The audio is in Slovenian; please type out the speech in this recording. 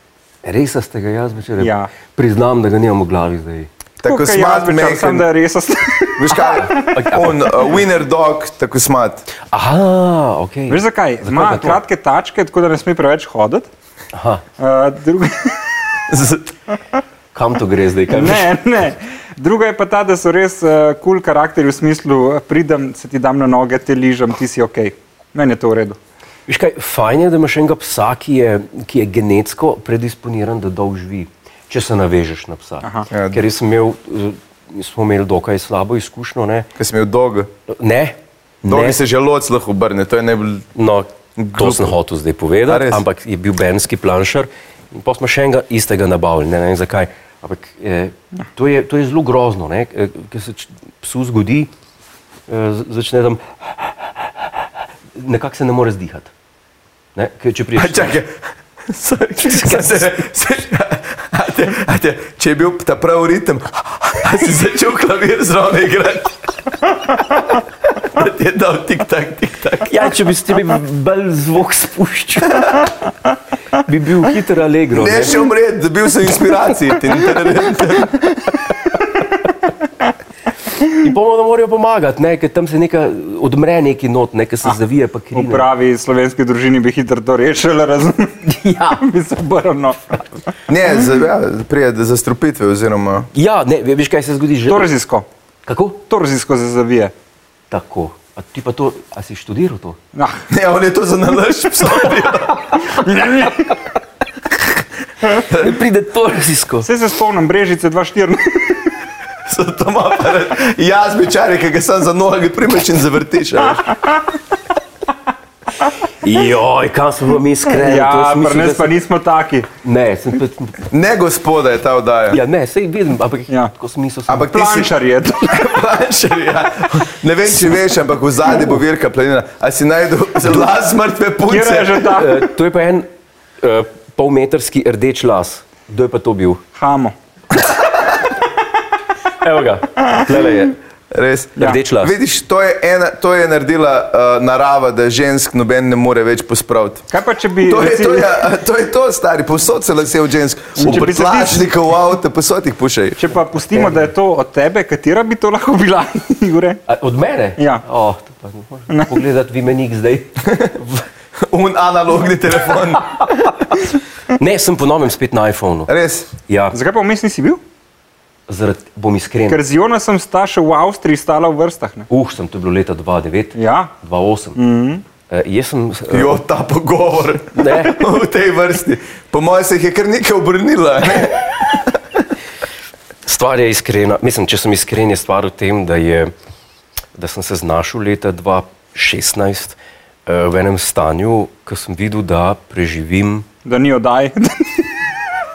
Res ste ga jaz večer. Ja. Priznam, da ga nimam v glavi zdaj. Tako Tukaj smat jazbečar, Samo mehko. da ja. je res z tega. Veš kaj, on, uh, winner dog, tako smat. Aha, ok. Veš zakaj? Ima zato? kratke tačke, tako da ne sme preveč hoditi. Aha, Uh, druga... kam to gre zdaj? Kaj veš? Ne, ne. Druga je pa ta, da so res kul uh, cool karakteri v smislu, eh, pridem, se ti dam na noge, te ližem, ti si ok. Meni je to v redu. Veš kaj, fajn je, da imaš enega psa, ki je, ki je genetsko predisponiran, da dolg živi, če se navežeš na psa. Aha. Ker jaz sem imel eh, smo imeli dokaj slabo izkušnjo. Ne, Ker sem imel dolgo. ne, Dolgo ne se želodc lahko obrne, to je najbolj... No, Glupo. to sem hotel zdaj A povedati, res? ampak je bil benski planšar in pa smo še enega istega nabavili, ne, ne vem zakaj. Ampak eh, to, je, to je zelo grozno, ne, eh, ker se č- psu zgodi, eh, z- začne tam, nekako se ne more zdihati. Ne, ker če A priješ, čakaj, sorry, sem se- se- a te- a te- če je bil ta pravi ritem, a si začel klavir zraven igrati. Da ti je dal tik tak, tik tak. ja, če bi s tebi bolj zvok spuščal, bi bil hiter alegro. Ne Ne, še umret, dobil sem inspiracije. Tin, tin, tin, tin. In pomalo morajo pomagati, ne, ker tam se neka odmre neki not, ne, Ah. ker se zavije pa V krivi. pravi slovenski družini bi hitro to rešili, razumem. Ja, bi se obrnil. Ne, za, ja, prije do zastrupitve oziroma... Ja, ne, ve- veš, kaj se zgodi že. Torzijsko. Kako? Torzijsko se zavije. Tako. A ti pa to, a si študiral to? Ah, Ne, on je to za nalaž psa. Pride to raziskovati. Vse se spomnim, brežice 2-4. Zato ima pa rad. Jaz bi čarek, ki ga sam za noge primeš in zavrtiš. a veš. Joj, kam smo bili mi iskreni? to Ja, jaz mislim, pri da nas sem- pa nismo taki. Ne, sem tudi... Ne, gospoda je ta oddaja. Ja, ne, sej vidim, ampak Ja. ja. tako sem mislil. sem- Ampak ti si, Planšar je. Planšar, ja. Ne vem, če veš, ampak v zadnji bo velika planina. A si najdel las mrtve punce? Kjer je že ta? Eh, to je pa en uh, polmetrski rdeč las. Kdo je pa to bil? Hamo. Evo ga, tlele je. Res. Ja. Rdeč las. Vidiš, to je, ena, to je naredila uh, narava, da žensk noben ne more več pospraviti. Kaj pa če bi... To je to, recimo- ja, a, to je to, stari, povsod se lase v žensk. Če V bi se ti- prtlačniku, v avtu, povsod jih pušaj. Če pa pustimo, da je to od tebe, katera bi to lahko bila, Jure? A, od mene? Ja. Oh, to pa ne morem pogledati v imenik zdaj. Un analogni telefon. Ne, sem ponovim spet na iPhonu. Res. Ja, Zakaj pa vmes nisi bil? zaradi, bom iskren. Ker z Jonasom sta še v Avstriji stala v vrstah. Ne? Uh, sem to bil leta 2009, Ja. 2008. Mm -hmm. uh, jaz sem... eh, Jo, ta pogovor. Ne. V tej vrsti. Po mojem se jih je kar nekaj obrnila. Ne? Stvar je iskrena. Mislim, če sem iskren, je stvar v tem, da, je, da sem se znašel leta 2016 eh, v enem stanju, ko sem videl, da preživim. Da ni odaj.